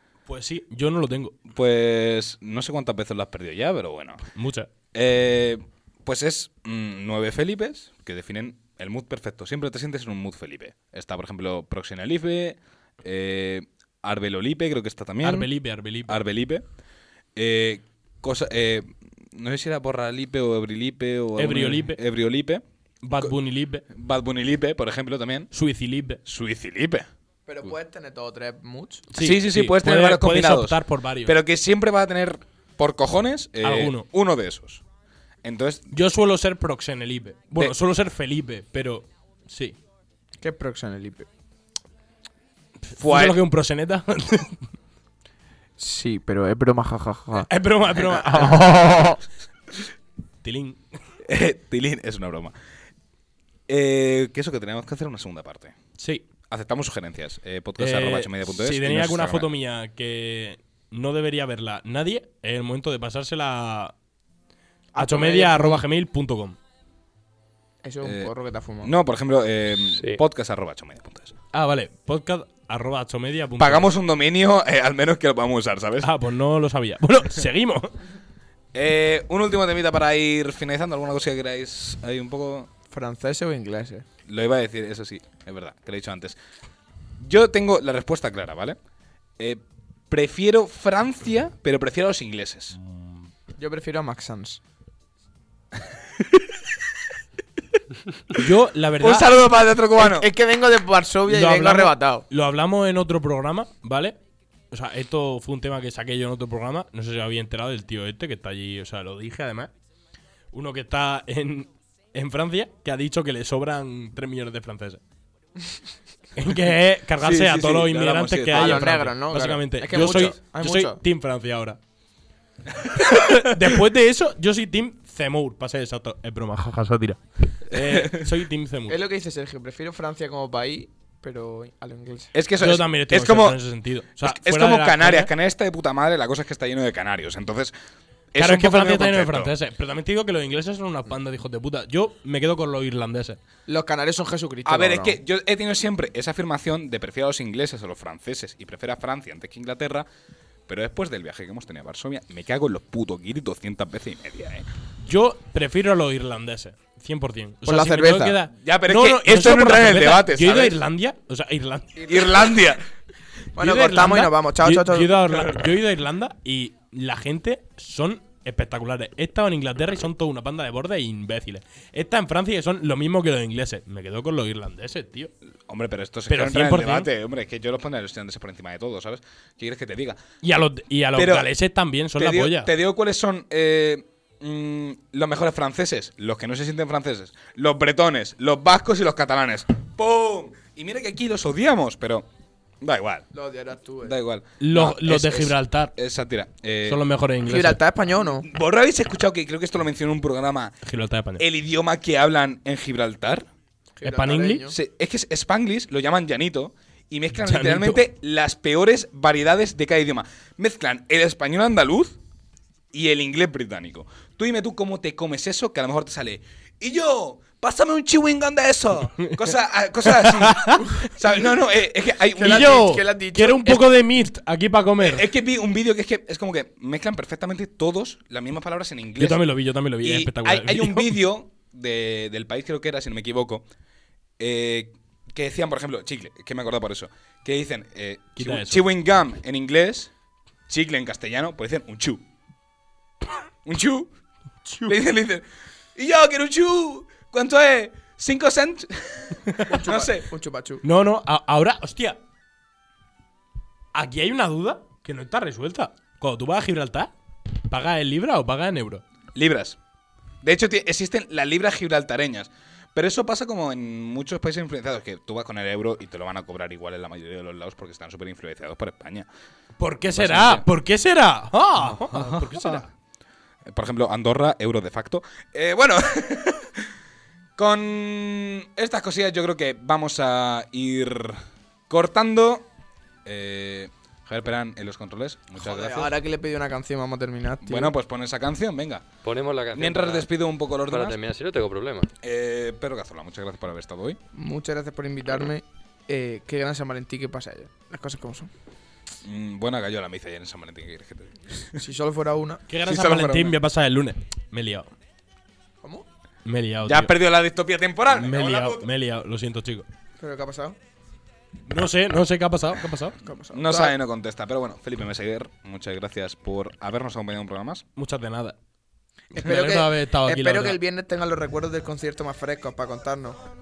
Pues sí, yo no lo tengo. Pues no sé cuántas veces lo has perdido ya, pero bueno. Muchas. Eh, pues es mm, nueve Felipes que definen el mood perfecto. Siempre te sientes en un mood Felipe. Está, por ejemplo, Proxenelife, eh, Arbelolipe, creo que está también. Arbelipe, Arbelipe. Arbelipe. Eh, cosa, eh, no sé si era Borralipe o Ebrilipe o... alguna- Ebriolipe. Ebriolipe. Bad Bunny Lipe. Bad Bunnylipe, por ejemplo, también. Suicilipe. Suicilipe. Pero puedes tener todos tres muchos. Sí, sí, sí, puedes tener varios combinados. optar por varios. Pero que siempre vas a tener, por cojones, eh, Alguno. uno de esos. Entonces, yo suelo ser Proxenelipe. Bueno, De- suelo ser Felipe, pero. Sí. ¿Qué es Proxenelipe? ¿Tú sabes fue lo que es un proxeneta? Sí, pero es broma, jajaja. es broma, es broma. Oh. Tilín. Eh, Tilín, es una broma. Eh, que eso que tenemos que hacer una segunda parte. Sí. Aceptamos sugerencias. Eh, Eh, podcast.hmedia.es. si y tenéis nos alguna Instagram. foto mía que no debería verla nadie, es el momento de pasársela a achomedia.gmail.com. Eso es un Eh, porro que te ha fumado. No, por ejemplo, eh, Sí. podcast.hmedia.es. Ah, vale. Podcast arroba achomedia punto com. Pagamos un dominio, eh, al menos que lo podamos usar, ¿sabes? Ah, pues no lo sabía. Bueno, seguimos. Eh, un último temita para ir finalizando. ¿Alguna cosa que queráis ahí un poco? ¿Franceses o ingleses? Lo iba a decir, eso sí, es verdad, que lo he dicho antes. Yo tengo la respuesta clara, ¿vale? Eh, prefiero Francia, pero prefiero a los ingleses. Ah. Yo prefiero a Max Sans. Yo, la verdad. Un saludo para el teatro cubano. Eh, Es que vengo de Varsovia y lo vengo hablamos- arrebatado. Lo hablamos en otro programa, ¿vale? O sea, esto fue un tema que saqué yo en otro programa. No sé si os había enterado del tío este que está allí. O sea, lo dije además. Uno que está en, en Francia que ha dicho que le sobran 3 millones de franceses. que es cargarse Sí, a sí, todos sí, los lo hablamos, inmigrantes sí, que está. hay Ah, en los Francia, negros, ¿no? Claro. Básicamente. Es que yo muchos, soy, hay yo soy muchos. Team Francia ahora. Después de eso, yo soy Team Zemmour. Pase exacto. Es broma, jaja, sátira. Eh, soy Team Zemmour. Es lo que dice Sergio, prefiero Francia como país, pero a lo inglés. Es que eso yo es, también estoy es con como, Sergio en ese sentido. O sea, es, es fuera de como la Canarias. coña- Canarias está de puta madre, la cosa es que está lleno de canarios. Entonces, Claro, un es que poco el Francia mismo está lleno de concepto. franceses. Pero también te digo que los ingleses son una panda de hijos de puta. Yo me quedo con los irlandeses. Los canarios son Jesucristo. A ver, es cabrón. que yo he tenido siempre esa afirmación de prefiero a los ingleses o los franceses y prefiero a Francia antes que Inglaterra. Pero después del viaje que hemos tenido a Varsovia, me cago en los putos guiris 200 veces y media, eh. Yo prefiero a los irlandeses. 100%. O Por la me cerveza. tengo quedar- Ya, pero es que esto solo no por entra la en el cerveza. debate, Yo he ido a ¿sabes? Irlandia. O sea, a Irlanda. Irlandia. Bueno, Yo he ido a cortamos y Irlanda, nos vamos. Chao, yo- chao, chao. Yo he, ido a Irla- yo he ido a Irlanda y la gente son espectaculares. He estado en Inglaterra y son toda una panda de bordes e imbéciles. He estado en Francia y son lo mismo que los ingleses. Me quedo con los irlandeses, tío. Hombre, pero esto se Pero entra en el 100%. debate, hombre. Es que yo los pondré a los estudiantes por encima de todo, ¿sabes? ¿Qué quieres que te diga? Y a los, y a los Pero- galeses también, son te, la digo, polla. te digo cuáles son eh, mm, los mejores franceses, los que no se sienten franceses, los bretones, los vascos y los catalanes. ¡Pum! Y mira que aquí los odiamos, pero da igual, Lo odiarás tú, eh. da igual. Los, No, los es- de es- Gibraltar Es, sátira. Eh, son los mejores ingleses. ¿Gibraltar español o no? ¿Vosotros habéis escuchado que creo que esto lo mencionó en un programa? Gibraltar de España. El idioma que hablan en Gibraltar. Spanglish. Se- es que es Spanglish lo llaman llanito y mezclan Llanito. literalmente las peores variedades de cada idioma. Mezclan el español andaluz y el inglés británico. Tú dime tú cómo te comes eso que a lo mejor te sale. Y yo, pásame un chewing gum de eso. Cosa- a- Cosas, así. ¿Sabes? No, no, eh, es que hay un Y vídeo- yo ¿Qué le has dicho? quiero un poco de meat aquí para comer. Es que vi un vídeo que es que es como que mezclan perfectamente todos las mismas palabras en inglés. yo también lo vi, yo también lo vi. es Y espectacular. hay, hay el un vídeo. vídeo de- del país, creo que era, si no me equivoco, eh, que decían, por ejemplo, chicle, que me acordaba por eso, que dicen eh, Quita chew- eso. chewing gum en inglés, chicle en castellano, pues dicen un chu. ¿Un chu? Le dicen, le dicen, y yo quiero un chu, ¿cuánto es? ¿Cinco cents? no sé. Un chupachú. No, no, a- ahora, hostia. Aquí hay una duda que no está resuelta. Cuando tú vas a Gibraltar, ¿pagas en libra o pagas en euro? Libras. De hecho, ti- existen las libras gibraltareñas. Pero eso pasa como en muchos países influenciados, que tú vas con el euro y te lo van a cobrar igual en la mayoría de los lados porque están súper influenciados por España. ¿Por qué será? ¿Por qué será? Ah, ¿Por qué será? Ah. Por ejemplo, Andorra, euro de facto. Eh, bueno, Con estas cosillas yo creo que vamos a ir cortando. Eh, Javier Perán en los controles. Muchas gracias. Ahora que le pedí una canción, vamos a terminar, tío. Bueno, pues pon esa canción, venga. Ponemos la canción. Mientras para- despido un poco los Para demás. terminar, si no tengo problema. Eh, Pedro Cazola, muchas gracias por haber estado hoy. Muchas gracias por invitarme. Eh, qué gran San Valentín que pasa ayer. Las cosas como son. Mm, buena gallola me hice ayer en San Valentín. ¿qué quieres que te diga? Si solo fuera una. Qué gran Sí, San solo fuera Valentín una. voy a pasar el lunes. Me he liado. ¿Cómo? Me he liado. Ya has tío. perdido la distopía temporal. Me he cago en la liado, puta. me he liado. Lo siento, chicos. ¿Pero qué ha pasado? No sé, no sé qué ha pasado. ¿Qué ha pasado? ¿Qué ha pasado? No sabe, no contesta. Pero bueno, Felipe Meseguer, muchas gracias por habernos acompañado en un programa más. Muchas de nada. Me Espero alegro que, de haber estado aquí, la espero que verdad. el viernes tengan los recuerdos del concierto más frescos para contarnos.